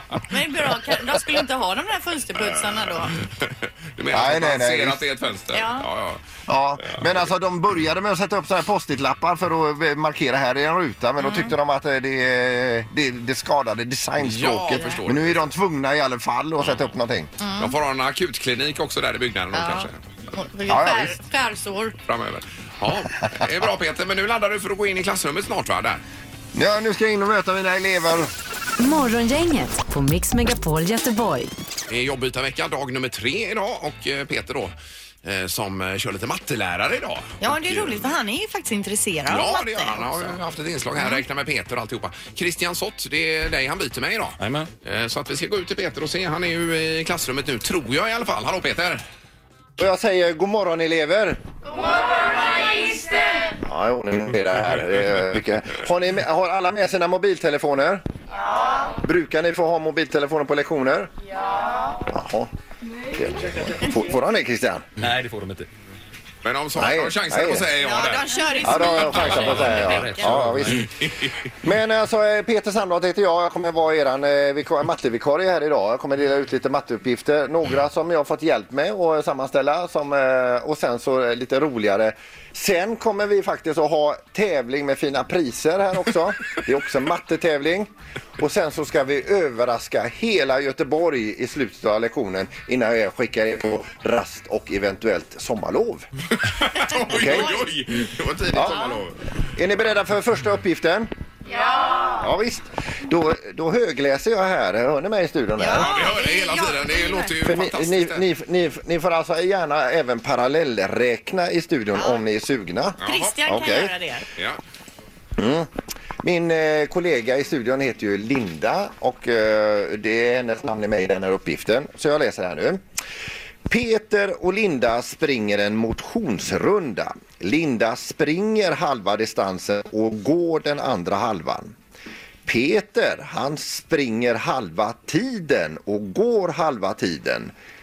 Men bra, kan- de skulle inte ha de där fönsterputsarna då? Eh, Du menar Nej, att nej, man nej. ser att det är ett fönster? Ja. ja, Ja, men alltså de började med att sätta upp sådana här post-it-lappar för att eh, markera här i en ruta men då tyckte de att eh, det, det, det skadade Ja, designspråket. jag förstår. men nu är de tvungna i alla fall att sätta upp någonting. Mm. De får ha en akutklinik också där i byggnaden då, kanske. Ja, ja, Skär- visst. Skärsår. Framöver. Ja, det är bra Peter, men nu laddar du för att gå in i klassrummet snart va? Där. Ja, nu ska jag in och möta mina elever. Morgongänget på Mix Megapol Göteborg. Det är Eh, jobbytarvecka, dag nummer tre idag och eh, Peter då eh, som eh, kör lite mattelärare idag. Ja, Och, det är eh, roligt för han är ju faktiskt intresserad av Ja, matte det gör han. Han har också. ju haft ett inslag här, räkna med Peter och alltihopa. Christian Sott, det är dig han byter med idag. Jajamän. Eh, Så att vi ska gå ut till Peter och se. Han är ju eh, i klassrummet nu, tror jag i alla fall. Hallå Peter! Och jag säger god morgon elever. God morgon magister! Ja, jo, nu är det här. Det är mycket. Har, ni, med- har alla med sina mobiltelefoner? Ja. Brukar ni få ha mobiltelefoner på lektioner? Ja. Jaha. Får, får han det Christian? Nej, det får de inte. Men om så Nej, har chansen nej. att säga ja Ja, de där. kör i Ja, då har smyg. jag chansen på att säga ja. ja, ja visst. Men alltså eh, Peter Sandblad heter jag. Jag kommer vara eran eh, vika- mattevikarie här idag. Jag kommer dela ut lite matteuppgifter. Några som jag har fått hjälp med att sammanställa som, eh, och sen så eh, lite roligare. Sen kommer vi faktiskt att ha tävling med fina priser här också. Det är också en mattetävling. Och sen så ska vi överraska hela Göteborg i slutet av lektionen innan jag skickar er på rast och eventuellt sommarlov. Oj, Okej. oj, oj! Det var tidigt Ja. sommarlov. Är ni beredda för första uppgiften? Ja! Ja visst. Då, då högläser jag här. Hör ni mig i studion? Här? Ja, vi hör det hela tiden. Det låter ju För ni, fantastiskt. ni, det. ni, ni, ni får alltså gärna även parallellräkna i studion om ni är sugna. Christian kan Okej. göra det. Ja. Min eh, kollega i studion heter ju Linda och eh, det är hennes namn är med i den här uppgiften. Så jag läser här nu. Peter och Linda springer en motionsrunda. Linda springer halva distansen och går den andra halvan. Peter, han springer halva tiden och går halva tiden.